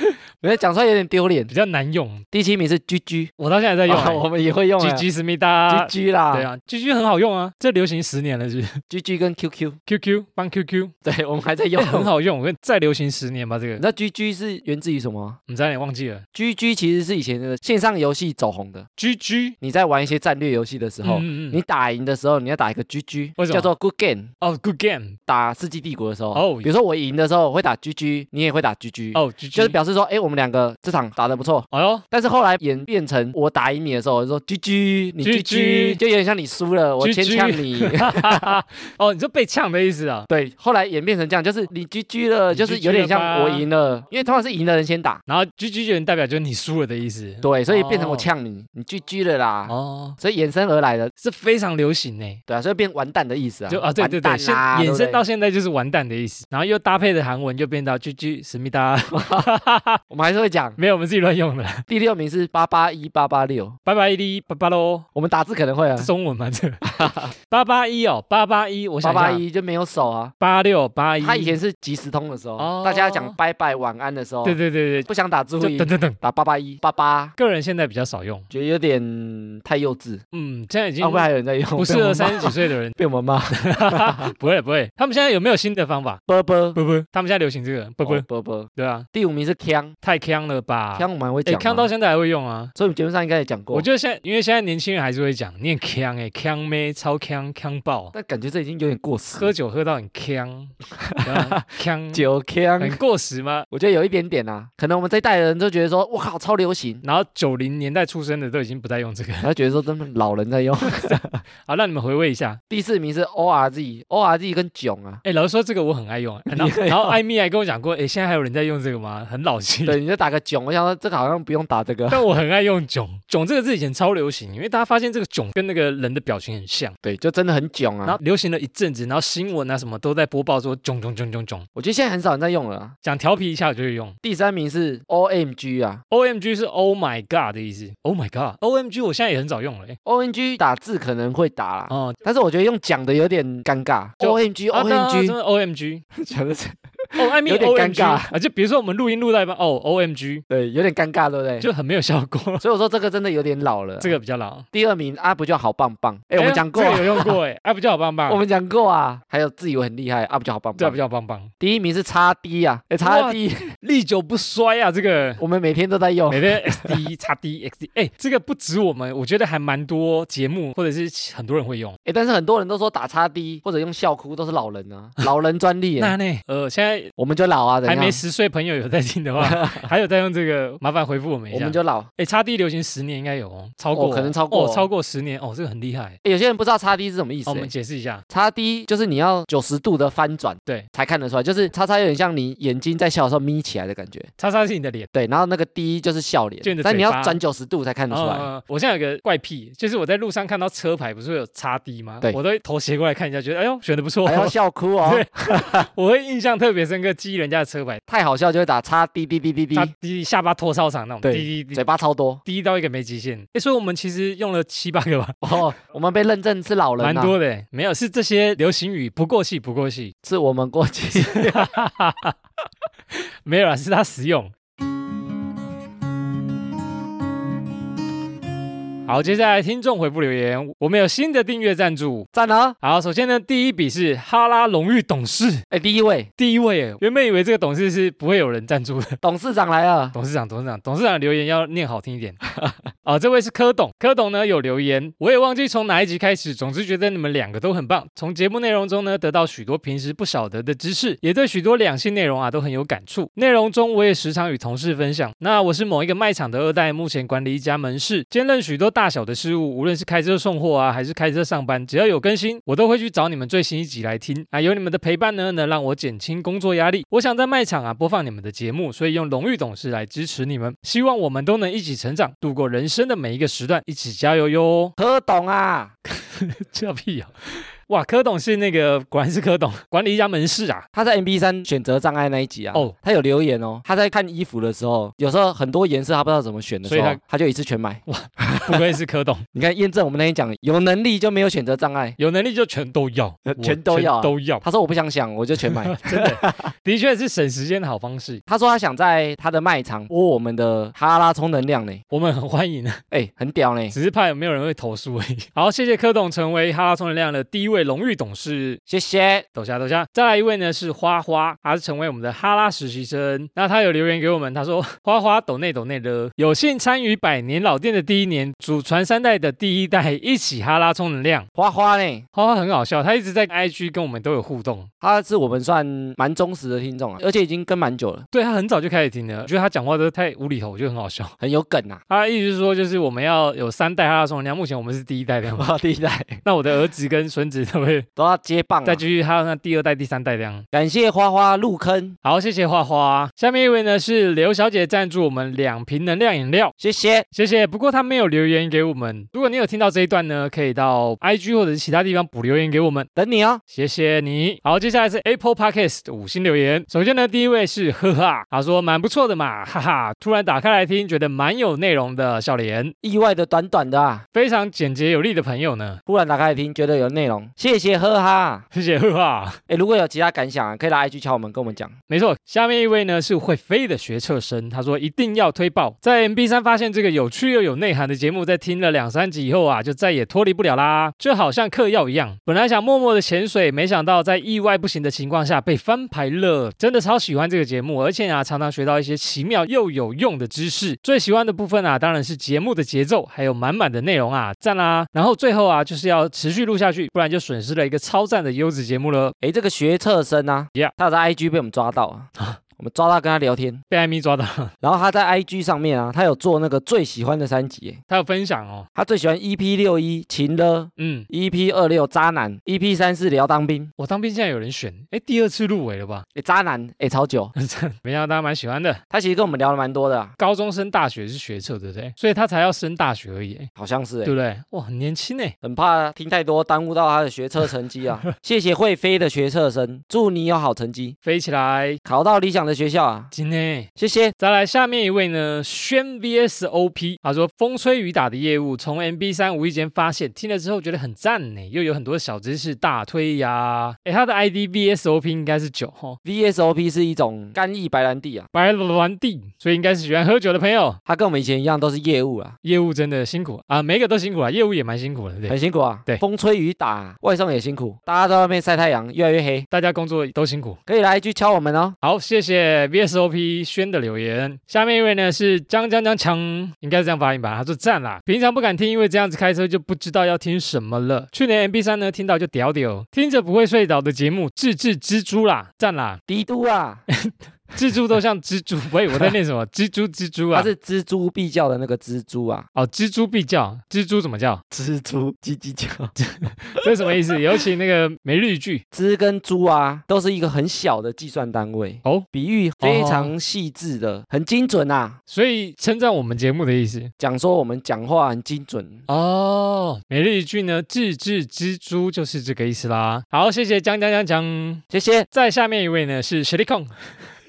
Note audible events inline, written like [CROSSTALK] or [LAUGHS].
有人讲出来有点丢脸。比较难用。第七名是居居，我到现在还在用、哦我们也会用欸，啊狙，击思密达，居居啦，对啊，狙狙很好用啊，这流行十年了是不是居居跟 QQ， ？QQ 帮 [LAUGHS] QQ 对我们还在也用， [LAUGHS] 很。好用，我跟再流行十年吧，这你个知道居居是源自于什么吗？我们差点忘记了。居居其实是以前的线上游戏走红的。 GG，你在玩一些战略游戏的时候，嗯嗯你打赢的时候，你要打一个 GG，为什么叫做 Good Game。哦，Good Game，打世纪帝国的时候，哦比如说我赢的时候我会打 GG，你也会打 GG，、哦，GG，就是表示说，哎，我们两个这场打得不错。哎呦，但是后来演变成我打赢你的时候，我就说 GG，你 GG GG，就有点像你输了，我 GG 先呛 [LAUGHS] [LAUGHS] 你。哦，你说被呛的意思啊？对，后来演变成这样，就是你 GG 了，你就是有点 GG 了吧像我赢了，因为通常是赢的人先打，然后 GG 就能代表就是你输了的意思。对，啊所以变成哦我呛你，你 GG 了啦，哦，所以衍生而来的，这非常流行呢。对啊，所以变完蛋的意思啊，就啊，对对对，完现蛋啦，对衍不对生到现在就是完蛋的意思，然后又搭配的韩文就变到 GG 思密达，我们还是会讲， [LAUGHS] 没有我们自己乱用的啦，第六名是八八一八八六，拜拜哩，拜拜喽，我们打字可能会啊这，中文嘛这 [LAUGHS] 个八八一哦，八八一，我八想八一下，一就没有手啊。八六八一，他以前是即时通的时候，哦大家讲拜拜拜、晚安的时候，对对对不想打智对，慧就音等，等等。打八八一八八，个人现在比较少用，觉得有点太幼稚。啊嗯，现在已经后面还有人在用，不适 [LAUGHS] 被我合们三十骂。几岁的人被我们骂， [LAUGHS] 不会不会，他们现在有没有新的方法？啵啵不不，他们现在流行这个不不哦，啵啵。对啊，第五名是 Kang，太坑了吧？ Kang 我们还会哎，讲坑吗到，现在还会用啊。所以我们节目上应该也讲过。我觉得现在，因为现在年轻人还是会讲，念坑哎，坑妹超坑坑 [LAUGHS] 爆，啊但感觉这已经有点过时。喝嗯酒喝到很 [LAUGHS] 坑，对啊坑酒 Kang，很过时吗？我觉得有一点点啊，可能我们这一代人都觉得说，我靠，超流行，然后九零年代出生的都已经不再用这个。然后觉得说，真的老人在用。 [LAUGHS] 好，让你们回味一下。第四名是 ORZ，ORZ 跟囧啊，哎，老实说，这个我很爱用。然你后，会然后艾米还跟我讲过，哎，现在还有人在用这个吗？ [LAUGHS] 很老气。对，你就打个囧，我想说这个好像不用打这个，但我很爱用“囧”，“囧”这个字以前超流行，因为大家发现这个“囧”跟那个人的表情很像，对，就真的很囧然啊后。流行了一阵子，然后新闻啊什么都在播报说“囧囧囧囧囧我觉得现在很少人在用了啊”，。想调皮一下我就会用。第三名是 OMG 啊 O M G 是 Oh my God 的意思，Oh my God，O M G 我现在也很少用了、欸。 ，OMG 打字可能会打啦，哦、但是我觉得用讲的有点尴尬。就 OMG 啊，当然 OMG，真的 O M G，讲的是 [LAUGHS] 哦，艾米有点 O M 尴 G 尬啊，就比如说我们录音录到一半，哦，O M G 对，有点尴尬，对不 [LAUGHS] 对？就很没有效果，所以我说这个真的有点老了。 [LAUGHS] 这个比较老。第二名啊，不就好棒棒？哎，我们讲过这啊个，有用过哎、啊，不叫好棒 [LAUGHS] 棒，我们讲过啊，还有自以为很厉害啊，不就好棒对啊，不棒？叫好棒棒，第一名是叉 D 啊，哎，叉哇 D [LAUGHS] 历久不衰啊，这个。我们每天都在用，每天 XD 叉 D [LAUGHS] XD，哎、这个不止我们，我觉得还蛮多节目或者是很多人会用。哎，但是很多人都说打叉 D 或者用笑哭都是老人 [LAUGHS] 啊，老人专利耶，那呢？呃，现在我们就老啊，怎还没样？十岁朋友有在听的 [LAUGHS] 话，还有在用这个，麻烦回复我们一我下们。就老。哎，叉 D 流行十年应该有哦，超过、哦可能超过哦哦，超过十年哦，这个很厉害。哎有些人不知道叉 D 是什么意思哦好，我耶们，解释一下，叉 D 就是你要九十度的翻转，对，才看得出来，就是叉叉有点像你眼睛在笑的时候眯起来的感觉，叉叉是你的脸。对，然后那个 D 就是笑脸就你的，但你嘴要巴转九十度才看得出来。呃，我现在有个怪癖，就是我在路上看到车牌不是会有叉 D 吗？对我都会头斜过来看一下，觉得哎呦选的不错还 [LAUGHS] 要哦，笑哭哦，对我会印象特别深刻，记忆人家的车牌，太好笑就会打叉 D D D D 他 D，滴下巴拖操场那种，对滴滴滴嘴巴超多低到一个没极限。诶，所以我们其实用了七八个吧，哦。我们被认证是老人蛮啊，多的诶。没有，是这些流行语不过气，不过气，是我们过去。 [LAUGHS] 没有啦，是它实用。好，接下来听众回复留言，我们有新的订阅赞助。赞啊！好，首先呢，第一笔是哈拉荣誉董事，哎，第一位第一位耶。原本以为这个董事是不会有人赞助的，董事长来了，董事长，董事长，董事长的留言要念好听一点。 [LAUGHS] 啊、这位是柯董，柯董呢有留言，我也忘记从哪一集开始，总之觉得你们两个都很棒。从节目内容中呢得到许多平时不晓得的知识，也对许多两性内容啊都很有感触。内容中我也时常与同事分享。那我是某一个卖场的二代，目前管理一家门市，兼任许多大小的事务，无论是开车送货啊，还是开车上班，只要有更新，我都会去找你们最新一集来听。啊，有你们的陪伴呢，能让我减轻工作压力。我想在卖场啊播放你们的节目，所以用荣誉董事来支持你们。希望我们都能一起成长，度过人生的每一个时段，一起加油 [LAUGHS] 哟！柯董啊，叫屁啊！哇，柯董是那个，果然是柯董，管理一家门市 [LAUGHS] 啊。他在 M B 三选择障碍那一集啊，哦哦，他有留言哦，他在看衣服的时候，有时候很多颜色他不知道怎么选的时所候以他，他就一次全买。不愧是柯董，你看，验证我们那天讲，有能力就没有选择障碍。有能力就全都要呃，我全都要全啊都要。他说我不想想，我就全 [LAUGHS] 买。真的，的确是省时间的好方式。他说他想在他的卖场播我们的哈拉充能量呢，我们很欢迎，哎，很屌呢。只是怕有没有人会投诉而已。 [LAUGHS] 好，谢谢柯董成为哈拉充能量的第一位荣誉董事。谢谢，抖下抖下，再来一位呢是花花，她是成为我们的哈拉实习生。那她有留言给我们，她说花花抖内抖内的，有幸参与百年老店的第一年，祖传三代的第一代一起哈拉充能量。花花呢，花花很好笑，她一直在 IG 跟我们都有互动，他是我们算蛮忠实的听众啊，而且已经跟蛮久了，对她很早就开始听了，我觉得她讲话都太无厘头，我觉得很好笑。很有梗啊。她的意思是说，就是我们要有三代哈拉充能量，目前我们是第一代这样我第一代那我的儿子跟孙子都会都要接棒、啊再，继续哈拉那第二代、第三代这样。感谢花花入坑，好，谢谢花花。下面一位呢是刘小姐赞助我们两瓶能量饮料。谢谢。谢谢。不过他没有留言给我们。如果你有听到这一段呢，可以到 IG 或者是其他地方补留言给我们。等你哦，谢谢你。好，接下来是 Apple Podcast 的五星留言。首先呢，第一位是呵哈，他说蛮不错的嘛， [LAUGHS] 哈哈。突然打开来听，觉得蛮有内容的，笑脸。意外的短短的啊，非常简洁有力的朋友呢，忽然打开来听，觉得有内容，谢谢呵哈。谢谢呵啊哈。哎，如果有其他感想啊，可以来 IG 敲我们，跟我们讲。没错，下面一位呢是会飞的学测生，他说一定要推爆。在 MB 三发现这个有趣又有内涵的节目，在听了两三集以后啊，就再也脱离不了啦，就好像嗑药一样。本来想默默的潜水，没想到在意外不行的情况下被翻牌了，真的超喜欢这个节目，而且啊，常常学到一些奇妙又有用的知识。最喜欢的部分啊，当然是节目的节奏，还有满满的内容啊，赞啦！然后最后啊，就是要持续录下去，不然就损失了一个超赞的优质节目了，哎，这个学测生啊 Yeah 他有在 IG 被我们抓到啊，我们抓到跟他聊天，被艾米抓到，然后他在 IG 上面啊，他有做那个最喜欢的三集，哎他有分享哦，他最喜欢 EP 六一情了嗯。 EP 二六渣男，EP 三四聊当兵，我当兵现在有人选，哎，第二次入围了吧？ [LAUGHS] 哎，渣男，哎，超久，没想到大家蛮喜欢的。他其实跟我们聊了蛮多的啊，高中升大学是学测，对不对？所以他才要升大学而已，诶好像是哎对。不对？哇，很年轻哎，很怕听太多耽误到他的学测成 [LAUGHS] 绩啊！谢谢会飞的学测生，祝你有好成绩，飞起来，考到理想的学校啊！今天。谢谢。再来下面一位呢，轩 VS OP，他说风吹雨打的业务，从 MB 三无意间发现，听了之后觉得很赞呢，又有很多小知识大推呀。哎，他的 ID VS OP 应该是九哈， VSOP 是一种干邑白兰地啊，白兰地，所以应该是喜欢喝酒的朋友。它跟我们以前一样都是业务啊，业务真的辛苦啊，每个都辛苦啊，业务也蛮辛苦的，对不对很。辛苦啊。对风吹雨打，外送也辛苦，大家都在外面晒太阳，越来越黑。大家工作都辛苦，可以来一句敲我们哦。好，谢谢 VSOP 轩的留言。下面一位呢是江江江强，应该是这样发音吧？他说赞啦，平常不敢听，因为这样子开车就不知道要听什么了。去年 MB 三呢听到就屌屌，听着不会睡着的节目，治治蜘蛛啦，赞啦，帝都啊，蜘蛛都像蜘蛛，喂，我在念什么？蜘蛛蜘蛛啊它。是蜘蛛必叫的那个蜘蛛啊，哦，蜘蛛必叫，蜘蛛怎么叫？蜘蛛叽叽叫。这是什么意思？尤 [LAUGHS] 其那个每日一句，蜘跟蛛啊，都是一个很小的计算单位哦比喻非常细致的，很精准啊。所以称赞我们节目的意思。讲说我们讲话很精准，哦，每日一句呢，自制蜘蛛就是这个意思啦。好，谢谢江江江江。谢谢。再下面一位呢是实力控。